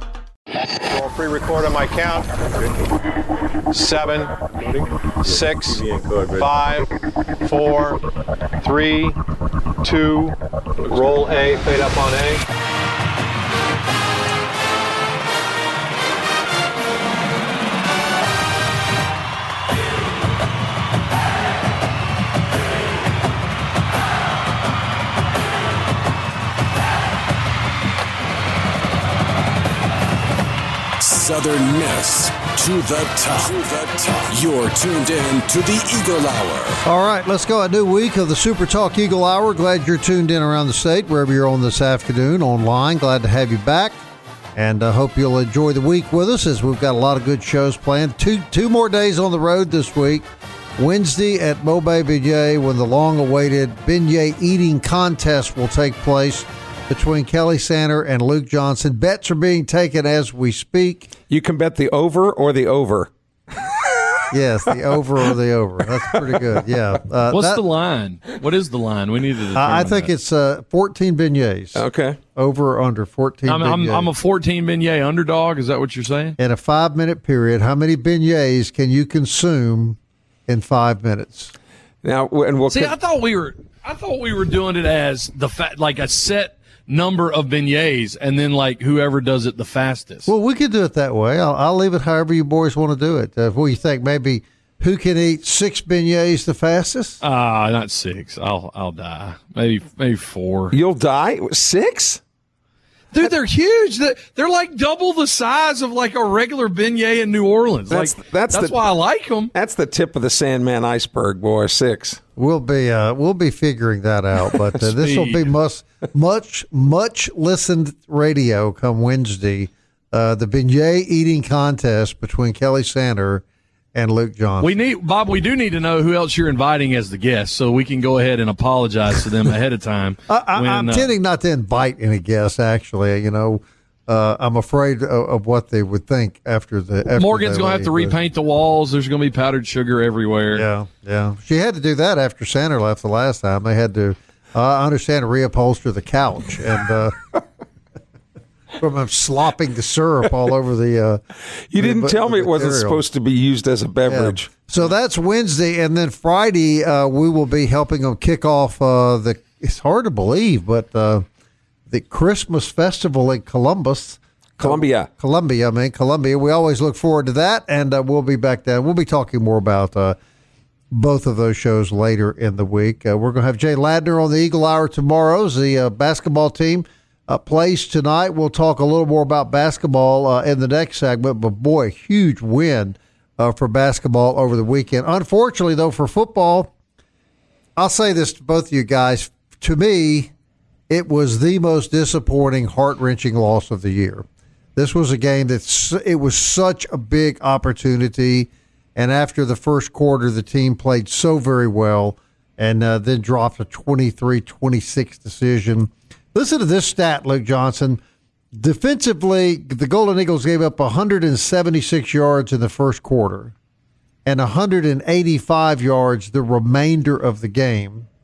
Roll pre-record on my count. Seven, six, five, four, three, two. Roll A. Fade up on A. Southern Miss to the top. To the top. You're tuned in to the Eagle Hour. All right, let's go. A new week of the Super Talk Eagle Hour. Glad you're tuned in around the state, wherever you're on this afternoon, online. Glad to have you back. And I uh, hope you'll enjoy the week with us as we've got a lot of good shows planned. Two two more days on the road this week. Wednesday at Mobay Beignet when the long awaited beignet eating contest will take place between Kelly Sander and Luke Johnson. Bets are being taken as we speak. You can bet the over or the over. Yes, the over or the over. That's pretty good. Yeah. Uh, What's that- the line? What is the line? We need to. Determine I think that. it's uh, 14 beignets. Okay. Over or under 14 I'm, I'm. I'm a 14 beignet underdog. Is that what you're saying? in a five minute period, how many beignets can you consume in five minutes? Now, and we'll See, I thought we were. I thought we were doing it as the fa- like a set number of beignets, and then like whoever does it the fastest. Well, we could do it that way. I'll, I'll leave it however you boys want to do it. Uh, what do you think? Maybe who can eat six beignets the fastest? Ah, not six. I'll I'll die. Maybe maybe four. you'll die six. Dude, they're huge. They're, they're like double the size of like a regular beignet in New Orleans. That's- like that's that's the- why I like them. That's the tip of the Sandman iceberg, boy. Six. We'll be uh, we'll be figuring that out. But uh, this will be Speed. much much much listened radio come Wednesday. Uh, the beignet eating contest between Kelly Sander and Luke Johnson. We need Bob. We do need to know who else you're inviting as the guest, so we can go ahead and apologize to them ahead of time. I, I'm uh, tending not to invite any guests. Actually, you know, uh, I'm afraid of, of what they would think after the. After Morgan's going to have to repaint the walls. There's going to be powdered sugar everywhere. Yeah, yeah. She had to do that after Santa left the last time. They had to, uh, I understand, reupholster the couch and uh, from him slopping the syrup all over the. Uh, You didn't the tell me it wasn't material. supposed to be used as a beverage. So that's Wednesday, and then Friday uh, we will be helping them kick off uh, the. It's hard to believe, but uh, the Christmas festival in Columbus. Columbia. Columbia, I mean Columbia. We always look forward to that, and uh, we'll be back then. We'll be talking more about uh, both of those shows later in the week. Uh, we're going to have Jay Ladner on the Eagle Hour tomorrow. The uh, basketball team uh, plays tonight. We'll talk a little more about basketball uh, in the next segment. But boy, huge win uh, for basketball over the weekend. Unfortunately, though, for football, I'll say this to both of you guys. To me, it was the most disappointing, heart wrenching loss of the year. This was a game that it was such a big opportunity, and after the first quarter, the team played so very well, and uh, then dropped a 23-26 decision. Listen to this stat, Luke Johnson. Defensively, the Golden Eagles gave up 176 yards in the first quarter and 185 yards the remainder of the game.